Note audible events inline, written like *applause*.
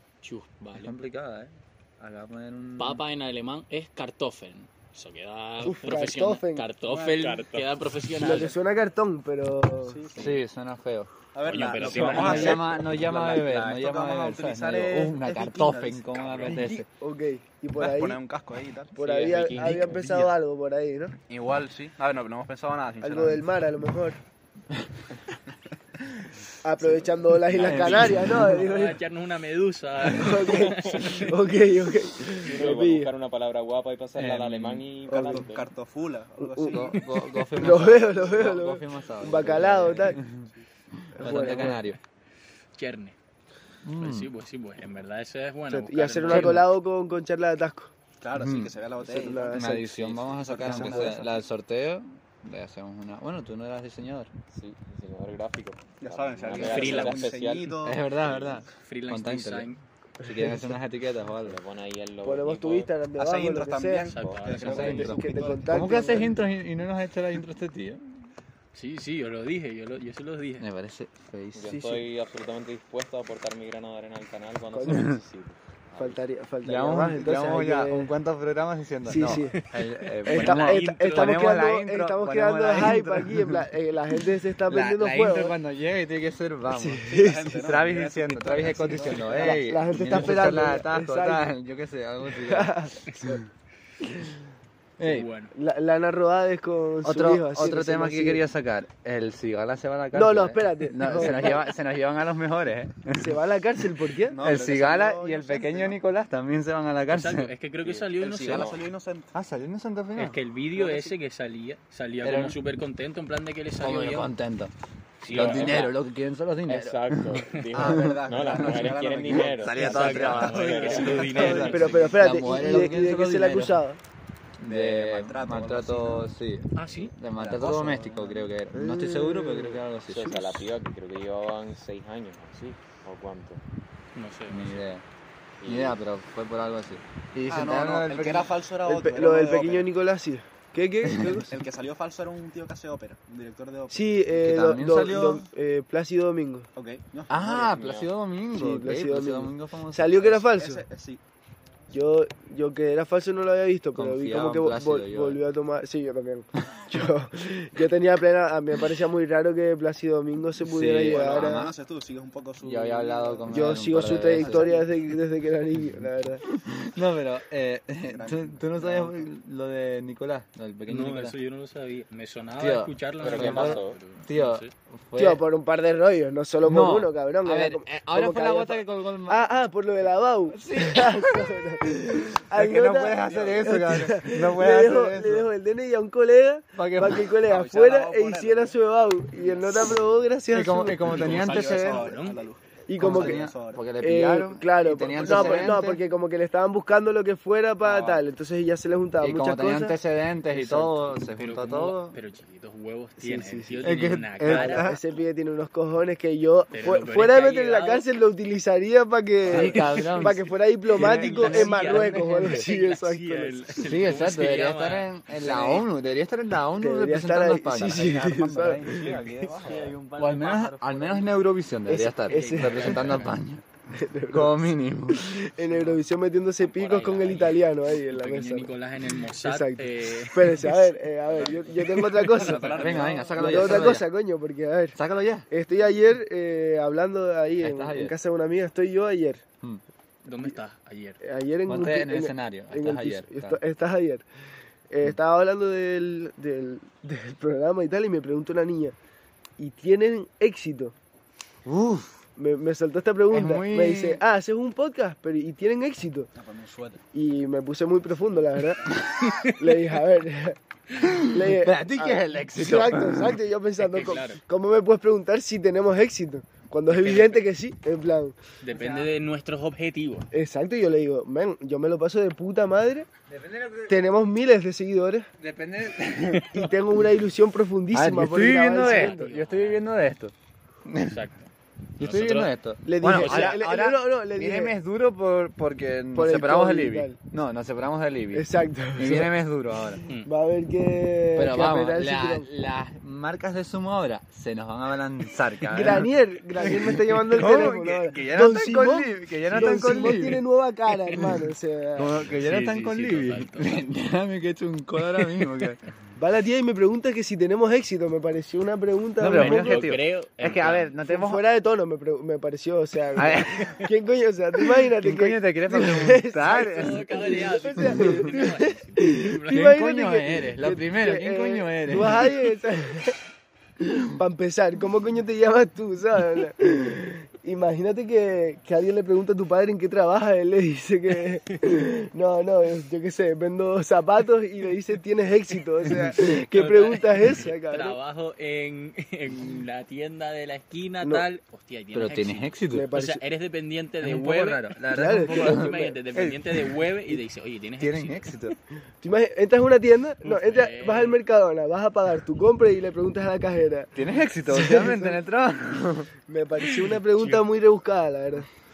Chus, vale. complicada, ¿eh? Acá ponen un... Papa en alemán es Kartoffeln. Eso queda Uf, profesional. Kartoffeln. Kartoffel queda Lo que profesional. suena a cartón, pero. Sí, suena feo. A ver, Coño, la- pero lo si que vamos vamos a a Nos hacer, llama, nos llama a la- beber, la- nos esto que llama a vamos a beber. ¿sabes? utilizar No digo, es- "Uh, una es cartofen, vikingers, como me cabrón". apetece. Ok, y por puedes ahí, poner un casco ahí y tal. por Sí, ahí es ha- viking, había empezado pilla. algo por ahí, ¿no? Igual, sí. A ver, no, no hemos pensado nada, Algo del sinceramente. mar, a lo *laughs* mejor. Aprovechando las Islas Canarias, *laughs* ¿no? Digo Vamos yo. a echarnos una medusa. Ok, ok, ok. Lo pillo. buscar una palabra guapa y pasarla al Em, alemán y Carto- catalán. Cartofula, Uh, algo así. Go- go- *laughs* gofe Lo masado. veo, lo veo, Go- lo gofe veo. masado. Un bacalao, tal. Bastante Bueno, bueno. canario. Cherne. Mm. Pues sí, pues sí, pues en verdad eso es O bueno. sea, Y buscar hacer el- un colado con, con charla de atasco. Claro, sí, que se vea la botella. Hacer una- Una hacer- edición vamos a sacar, Hacemos aunque una de sea esas. la del sorteo, le hacemos una... Bueno, tú no eras diseñador. Sí, diseñador gráfico. Ya saben, si Una alguien regala- quiere hacer regala un especial. diseñito, Es verdad, es verdad. Freelance Contáctale. design. Si quieren hacer unas etiquetas o algo. Le pone ahí el logo. Ponemos tu Instagram hace debajo, lo intros que sea. también. Exacto, que hace creo que- intros. Que te contacten. ¿Cómo que haces intros y, y no nos ha hecho la intro este tío? Sí, sí, yo lo dije, yo, lo, yo se los dije. Me parece Yo feísimo. Sí, estoy absolutamente dispuesto a aportar mi grano de arena al canal cuando Coño. se necesite. Faltaría, faltaría Llevamos, más, entonces llevamos hay ya que- un cuantos programas diciendo. Sí, no, sí. el- eh, Está- ponemos- esta- estamos ponemos la creando, intro, estamos ponemos creando la hype intro. aquí. en plan, eh, la gente se está La, prendiendo la fuego. intro cuando llega y tiene que ser, vamos. la gente, ¿no? Travis Mira, diciendo, sí, Travis sí, Scott sí, diciendo, sí. "Ey, La- la gente está vienes a hacer esperando, la taco, exacto. tal", yo qué sé, algo *laughs* así. Muy Ey, bueno. La- Lana Rodades con su hijo. Otro, así, otro recién tema que nacido. quería sacar, el Cigala se va a la cárcel. No, no, ¿eh? espérate. No, se, nos lleva- se nos llevan a los mejores, ¿eh? ¿Se va a la cárcel por qué? No, el pero que Cigala salió y el inocente, pequeño ¿no? Nicolás también se van a la cárcel. Exacto, es que creo que salió, El no sé. cigala salió inocente. Ah, salió en Santa Fe. Es que el vídeo ese que salía, salía Era como un- súper contento, en plan de que le salió Obvio, bien. contento. Sí, los es dineros, lo que quieren son los dineros. Exacto. Dijo, Ah, verdad, No, las claro, mujeres claro, quieren no me equivoco. dinero. Salía todo Exacto. trabado. Joder, que sí. los dineros. Pero, pero espérate, La mujer ¿y es lo de, que y de hizo qué los se le dineros. acusaba? De De maltrato, maltrato, maltrato, o algo sí. Ah, sí. De maltrato acoso, doméstico, ¿no? creo que era. No estoy seguro, pero creo que era algo así. Sí, o sea, la piba que creo que llevaban seis años, así, o cuánto. No sé. Ni idea. Y- Ni idea, pero fue por algo así. Y Ah, no, sentaron no, al el que pequeño- era falso era El pe- otro. era lo uno del de pequeño ópera. Nicolás, sí. ¿Qué, qué? ¿Qué cosa? El que salió falso era un tío que hace ópera, un director de ópera. Sí, eh, que lo- también lo- salió- lo- eh, Plácido Domingo. Ok. no, Ah, Dios mío. Plácido Domingo. Sí, ok, Plácido Plácido Domingo. Domingo famoso. ¿Salió que era falso? ese- eh, sí. Yo, yo que era falso no lo había visto, pero vi Confiaba como que en vol- Plácido, vol- yo, eh. volvió a tomar... Sí, yo también. *laughs* Yo, yo tenía plena... A mí me parecía muy raro que Plácido Domingo se Sí, pudiera bueno, llegar Bueno, a... no sé tú, sigues un poco su... Yo había hablado con- Yo Bueno, sigo un par su de veces. trayectoria desde, desde que era niño, la *laughs* verdad. No, pero *laughs* eh, *laughs* tú, Gran- tú no sabías gran- lo de Nicolás, lo del pequeño No, Nicolás. eso yo no lo sabía. Me sonaba Tío, escucharlo. pero nada ¿qué más, pasó? pero no Tío, sé. fue... Tío, por un par de rollos, no solo por No, uno, cabrón. A era ver, como- eh, ahora como fue que la había- gota que colgó el mar. Ah, ah, por lo de la BAU. *laughs* Sí. es que no *laughs* puedes hacer eso, cabrón. No Ah, le, puedes dejo, hacer le eso. dejo el DNI a un colega Pa' que- para que el colega Ah, ya la fuera BAU e por él, hiciera ¿no? su BAU. Y él no te aprobó gracias Y como, a su... y como tenía Salió eso antecedentes... ahora, a la luz. Y como como salió que... tenía- eso ahora? Porque le eh, pillaron claro, y tenía por- no, por- antecedentes. no, porque como que le estaban buscando lo que fuera para Ah, vale. tal, entonces ya se le juntaban Y como muchas tenía cosas. antecedentes y todo, se Pero juntó cómo- todo. Pero chiquitos huevos Sí, tiene. sí, el sí. tío Es tiene que- una es- cara. *laughs* Ese pibe tiene unos cojones que yo, Pero fu- lo peor es fuera de que ha meterlo en la llegado- cárcel, lo utilizaría para *laughs* Sí, que, cabrón. para que fuera diplomático Tiene en la CIA, Marruecos o algo tiene así, la exacto. CIA, el- el- Sí, ¿cómo se exacto, debería llama? estar en, en la ONU, debería estar en la ONU Debería estar representando a ahí, España. sí, *laughs* sí, ¿sabes? Sí, aquí debajo. O al menos, al menos en Eurovisión debería Ese- estar ese- *laughs* representando a España. Como mínimo. En Eurovisión metiéndose picos ahí, con ahí. el italiano ahí en El la pequeño mesa. Nicolás en el Mossad. Exacto. eh, Espérense, a ver, eh, a ver, yo, yo tengo otra cosa. Venga, venga, Yo sácalo ya. tengo otra sácalo ya. cosa, coño, porque a ver, Sácalo ya. estoy ayer eh, hablando ahí en, Estás en ayer. casa de una amiga, estoy yo ayer. eh, ¿Dónde estás? Ayer. Ayer en un Ponte pi- en el escenario. en el Estás piso. ayer. Est- claro. Mm. estás ayer. Eh, estaba hablando del, del, *laughs* del programa y tal, y me preguntó una niña, ¿y tienen éxito? Uf. Me, me saltó esta pregunta. Es muy- Me dice, ah, haces un podcast, pero ¿y tienen éxito? Y me puse muy profundo, la *laughs* verdad. Le dije, a ver. Le dije, Para ti, ¿qué "Ah, es el éxito?" Exacto, exacto. Y yo pensando, Es que, "¿Cómo- claro. ¿cómo me puedes preguntar si tenemos éxito? Cuando es evidente que sí, en plan. Depende de nuestros *laughs* objetivos. Exacto, y yo le digo, men, yo me lo paso de puta madre. Depende de lo que... Tenemos miles de seguidores Depende. y tengo una ilusión A ver, yo profundísima por Ah, estoy grabar viviendo el de siguiente. esto. Yo estoy viviendo de esto. Exacto. Yo estoy viviendo de esto. Le dije, Bueno, o sea, ahora- le- le- ahora no, no, le Viene dije- mes duro por, porque nos Por el separamos del COVID y IBI. tal. No, nos separamos del IBI. Exacto. *laughs* Y viene mes duro ahora. Va a haber que. Pero que vamos, apretar el la- cinturón. las marcas de sumo ahora se nos van a *laughs* balanzar, cabrón. Granier, Granier me está *laughs* llamando el ¿Cómo? teléfono. Que- ahora. que ya no Don están Simón- con Lib- que ya no Don están con Simón Lib. tiene nueva cara, hermano. O sea, Como que ya no Sí, están sí, con sí, *laughs* Libby. total, total. Déjame que he hecho un codo ahora mismo. Que... Va la tía y me pregunta que si tenemos éxito. Me pareció una pregunta. No, un pero poco- menos Yo tío, creo. Es *laughs* en que, a plan, *laughs* ver, no tenemos. Fuera de tono me, pre- me pareció, o sea, A ver, ¿quién coño? O sea, tú imagínate ¿quién que- *laughs* coño te quiere preguntar? Todo cada día, *laughs* O sea, sí. En plan, ¿Quién Imagínate coño que- eres? Lo que- primero, que, ¿quién eh, coño eres? Tú vas ahí, *laughs* Para empezar, ¿cómo coño te llamas tú, sabes? Imagínate que, que alguien le pregunta a tu padre en qué trabaja, él le dice que, no, no, yo qué sé, vendo zapatos y le dice tienes éxito, o *laughs* sea, ¿qué Total. pregunta es esa, cabrón? Trabajo en, en la tienda de la esquina, No. tal. Hostia, tienes Pero tienes éxito. éxito. Me O pareció- sea, eres dependiente Es de un poco web. raro. La verdad, Claro, *laughs* es un poco claro. raro. Imagínate, dependiente de web y te dice, oye, *laughs* tienes Tienen éxito. éxito. ¿Tú imagi- entras a una tienda, no, Uf, entras, eh. vas al Mercadona, vas a pagar tu compra y le preguntas a la cajera. Tienes éxito, obviamente, en el trabajo. Me pareció una pregunta muy rebuscada, la verdad.